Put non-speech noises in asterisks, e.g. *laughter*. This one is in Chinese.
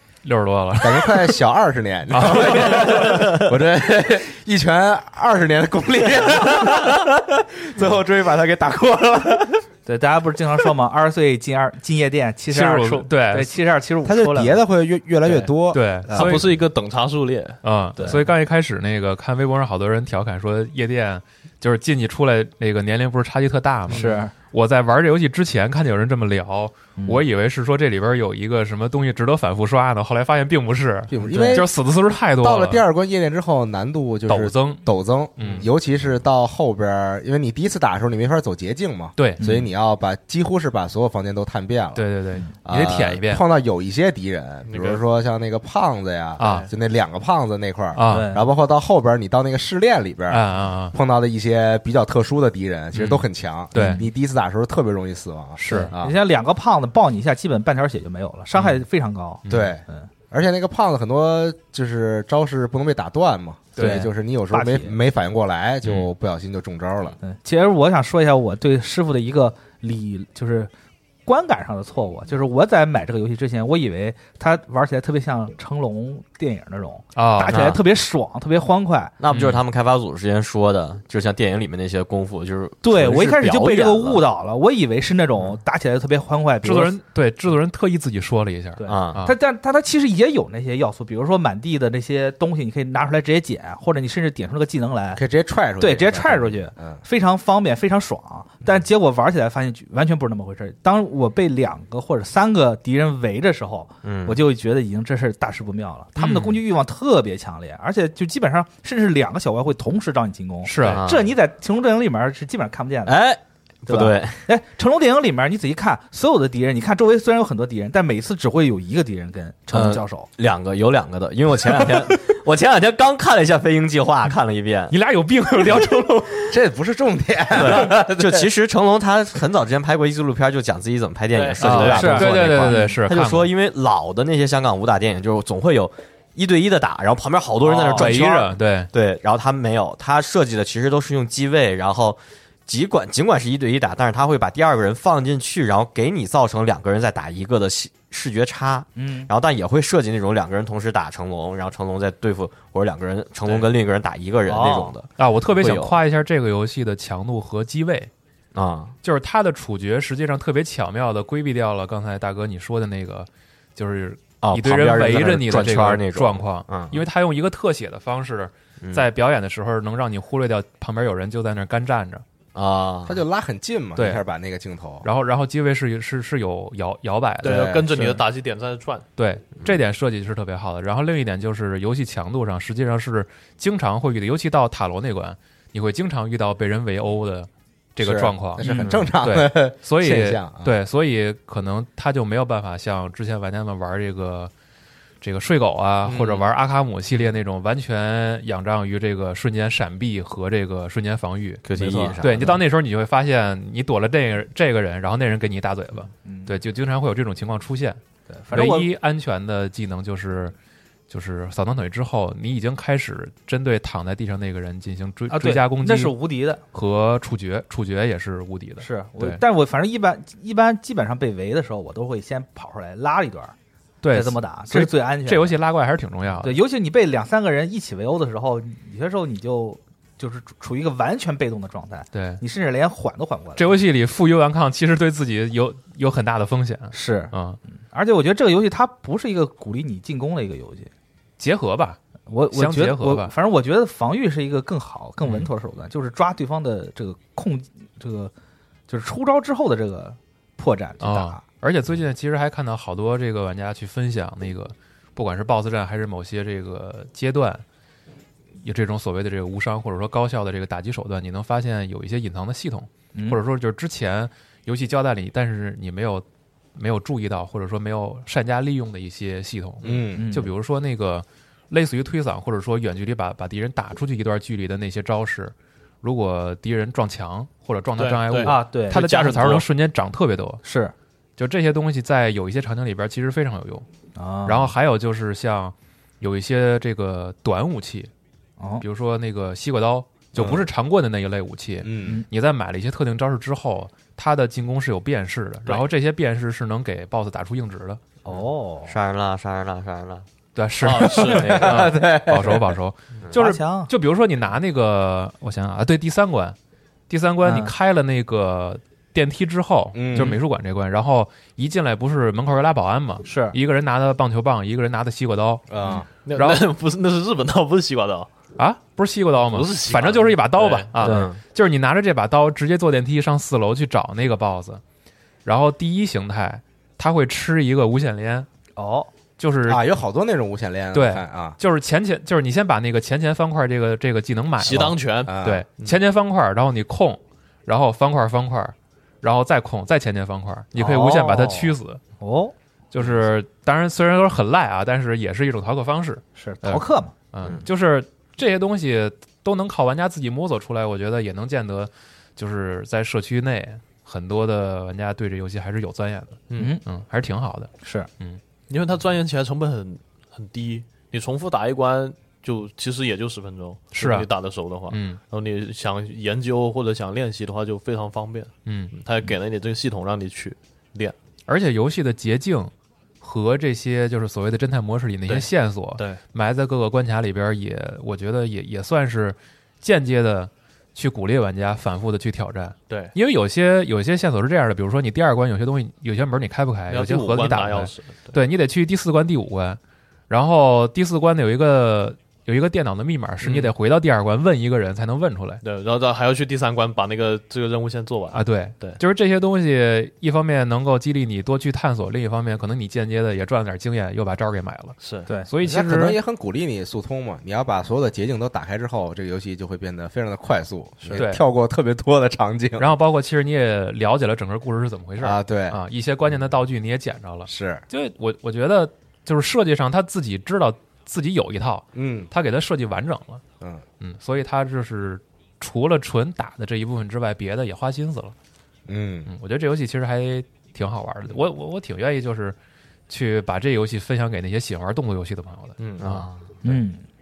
六十多 *laughs* 了，感觉快小二十年，你知道吗我这一拳二十年的功力，最后终于把他给打过了。对，大家不是经常说吗？二十岁进二进夜店，七十二75出，对对，七十二七十五他出就来叠了，的会越越来越多。对，啊它所以不是一个等差数列，嗯，对所以刚一开始那个看微博上好多人调侃说，夜店就是进去出来那个年龄不是差距特大吗？是我在玩这游戏之前看见有人这么聊，嗯我以为是说这里边有一个什么东西值得反复刷呢，后来发现并不是，并不是因为就是死的次数太多到了了第二关夜店之后，难度就陡是增，陡增，嗯尤其是到后边儿，因为你第一次打的时候你没法走捷径嘛，对所以你要把几乎是把所有房间都探遍了。对对对，啊，你得舔一遍碰到有一些敌人，比如说像那个胖子呀，啊就那两个胖子那块儿，啊对然后包括到后边儿你到那个试炼里边啊儿。啊啊，碰到的一些比较特殊的敌人，其实都很强。对你第一次打的时候特别容易死亡，是啊嗯你，像两个胖子抱你一下，基本半条血就没有了，伤害非常高。对嗯，而且那个胖子很多就是招式不能被打断嘛，对所以就是你有时候没霸体没反应过来，嗯就不小心就中招了。嗯，其实我想说一下我对师傅的一个理，就是观感上的错误，就是我在买这个游戏之前，我以为他玩起来特别像成龙电影那种，啊，打起来特别爽，特别欢快。那不就是他们开发组之前说的，就像电影里面那些功夫，就是对我一开始就被这个误导导了，我以为是那种打起来特别欢快，比制如作说人对制作人特意自己说了一下，对啊，啊，他但他他其实也有那些要素，比如说满地的那些东西，你可以拿出来直接捡，或者你甚至点出那个技能来，可以直接踹出去，对，直接踹出去，嗯，非常方便，非常爽。但结果玩起来发现完全不是那么回事儿。当我被两个或者三个敌人围的时候，嗯，我就觉得已经这事儿大事不妙了。他们的嗯攻击欲望特别强烈，而且就基本上甚至是两个小怪会同时找你进攻，是啊，啊这你在《成龙阵营》里面是基本上看不见的。哎，不吧对，哎，成龙电影里面，你仔细看，所有的敌人，你看周围虽然有很多敌人，但每次只会有一个敌人跟成呃龙 *laughs* 交手。两个有两个的，因为我前两天我前两天刚看了一下《飞鹰计划》，看了一遍。你俩有病，聊 *laughs* 成龙，这不是重点。对，就其实成龙他很早之前拍过一纪录片，就讲自己怎么拍电影、对设计武打是动对作对那对块对儿对，啊是，他就说，因为老的那些香港武打电影，就是总会有一对一的打，然后旁边好多人在那转哦围圈儿，着，对，对，然后他没有，他设计的其实都是用机位，然后尽管尽管是一对一打，但是他会把第二个人放进去，然后给你造成两个人在打一个的视视觉差，嗯，然后但也会设计那种两个人同时打成龙，然后成龙在对付或者两个人成龙跟另一个人打一个人那种的啊，我特别会想有夸一下这个游戏的强度和机位，啊，就是它的处决实际上特别巧妙的规避掉了刚才大哥你说的那个，就是啊，一堆旁边围在那着你的转这圈儿那个种状况，嗯因为他用一个特写的方式，嗯在表演的时候能让你忽略掉旁边有人就在那儿干站着，啊，他就拉很近嘛，对一下把那个镜头，然后然后机位是是是有摇摇摆的，对，要跟着你是的打击点在转。对，嗯这点设计是特别好的。然后另一点就是游戏强度上，实际上是经常会遇到，尤其到塔罗那关，你会经常遇到被人围殴的这个是状况那，是很嗯正 *laughs* 常的对，所以现象啊对，所以可能他就没有办法像之前玩家们玩这个这个睡狗啊，嗯或者玩阿卡姆系列那种完全仰仗于这个瞬间闪避和这个瞬间防御。 Q T E 没错啥的，对，你就嗯到那时候你就会发现，你躲了这个这个人，然后那人给你一大嘴巴，嗯，对，就经常会有这种情况出现。对，反正我唯一安全的技能就是。就是扫断腿之后，你已经开始针对躺在地上那个人进行追、啊，追对加攻击那是无敌的，和处决，处决也是无敌的。是我对，但我反正一般一般基本上被围的时候，我都会先跑出来拉一段儿，对再，这么打，所这以是最安全的。这游戏拉怪还是挺重要的。对，尤其你被两三个人一起围殴的时候，你有些时候你就就是处处于一个完全被动的状态，对，你甚至连缓都缓不过来。这游戏里负隅顽抗，其实对自己有有很大的风险。是，嗯，而且我觉得这个游戏它不是一个鼓励你进攻的一个游戏。结合吧，我我相觉结得合我吧嗯反正我觉得防御是一个更好、更稳妥的手段，就是抓对方的这个控，这个就是出招之后的这个破绽去打啊。而且最近其实还看到好多这个玩家去分享那个，不管是 BOSS 战还是某些这个阶段，有这种所谓的这个无伤或者说高效的这个打击手段，你能发现有一些隐藏的系统，嗯或者说就是之前游戏交代里，但是你没有没有注意到，或者说没有善加利用的一些系统。嗯，就比如说那个类似于推搡，或者说远距离把把敌人打出去一段距离的那些招式，如果敌人撞墙或者撞到对障碍对物，啊，对，它的加驾驶很槽多能瞬间涨特别多。是就这些东西在有一些场景里边其实非常有用。啊，然后还有就是像有一些这个短武器，哦比如说那个西瓜刀，就不是长棍的那一类武器。嗯你在买了一些特定招式之后，它的进攻是有变式的，然后这些变式是能给 BOSS 打出硬直的。哦，杀人了，杀人了，杀人了，对，是、啊是 *laughs* 那个对，保熟保熟，就是拔枪就比如说你拿那个，我想想啊，对，第三关，第三关嗯你开了那个电梯之后，嗯就是美术馆这关，然后一进来不是门口有俩保安嘛，是一个人拿的棒球棒，一个人拿的西瓜刀啊，那嗯然后那不是那是日本刀，不是西瓜刀，啊，不是西瓜刀吗？不是西瓜嗯反正就是一把刀吧对啊，就是你拿着这把刀直接坐电梯上四楼去找那个 BOSS，然后第一形态他会吃一个无限连，哦，就是啊，有好多那种无限连啊对我看啊，就是前前就是你先把那个前前方块这个这个技能买习了当拳，啊对，前前方块儿，然后你控，然后方块儿方块儿，然后再控，再前前方块儿，你可以无限把它驱死。哦，就是当然虽然说很赖啊，但是也是一种逃课方式。是呃逃课嘛，嗯，就是这些东西都能靠玩家自己摸索出来，我觉得也能见得，就是在社区内很多的玩家对这游戏还是有钻研的。嗯嗯，还是挺好的。是因为它钻研起来成本很很低，你重复打一关就其实也就十分钟，是啊如果你打得熟的话，嗯然后你想研究或者想练习的话就非常方便，嗯，它也给了你这个系统让你去练，而且游戏的捷径。和这些就是所谓的侦探模式里那些对线索，对，埋在各个关卡里边儿也，我觉得也也算是间接的去鼓励玩家反复的去挑战。对，因为有些有些线索是这样的，比如说你第二关有些东西，有些门你开不开，然后有第些盒五子你关打拿不钥开，匙，对你得去第四关、第五关，然后第四关的有一个有一个电脑的密码是你嗯得回到第二关问一个人才能问出来。对，然后到还要去第三关把那个这个任务先做完，啊，对对就是这些东西，一方面能够激励你多去探索，另一方面可能你间接的也赚了点经验，又把招儿给买了。是对，所以其他可能实也很鼓励你速通嘛。你要把所有的捷径都打开之后，这个游戏就会变得非常的快速，你对跳过特别多的场景。然后包括其实你也了解了整个故事是怎么回事儿啊，对，嗯啊，一些关键的道具你也捡着了。是，就我我觉得，就是设计上他自己知道自己有一套，嗯他给他设计完整了，嗯，嗯，所以他就是除了纯打的这一部分之外，别的也花心思了。嗯，嗯，我觉得这游戏其实还挺好玩的，我我我挺愿意就是去把这游戏分享给那些喜欢玩动作游戏的朋友的。嗯啊，嗯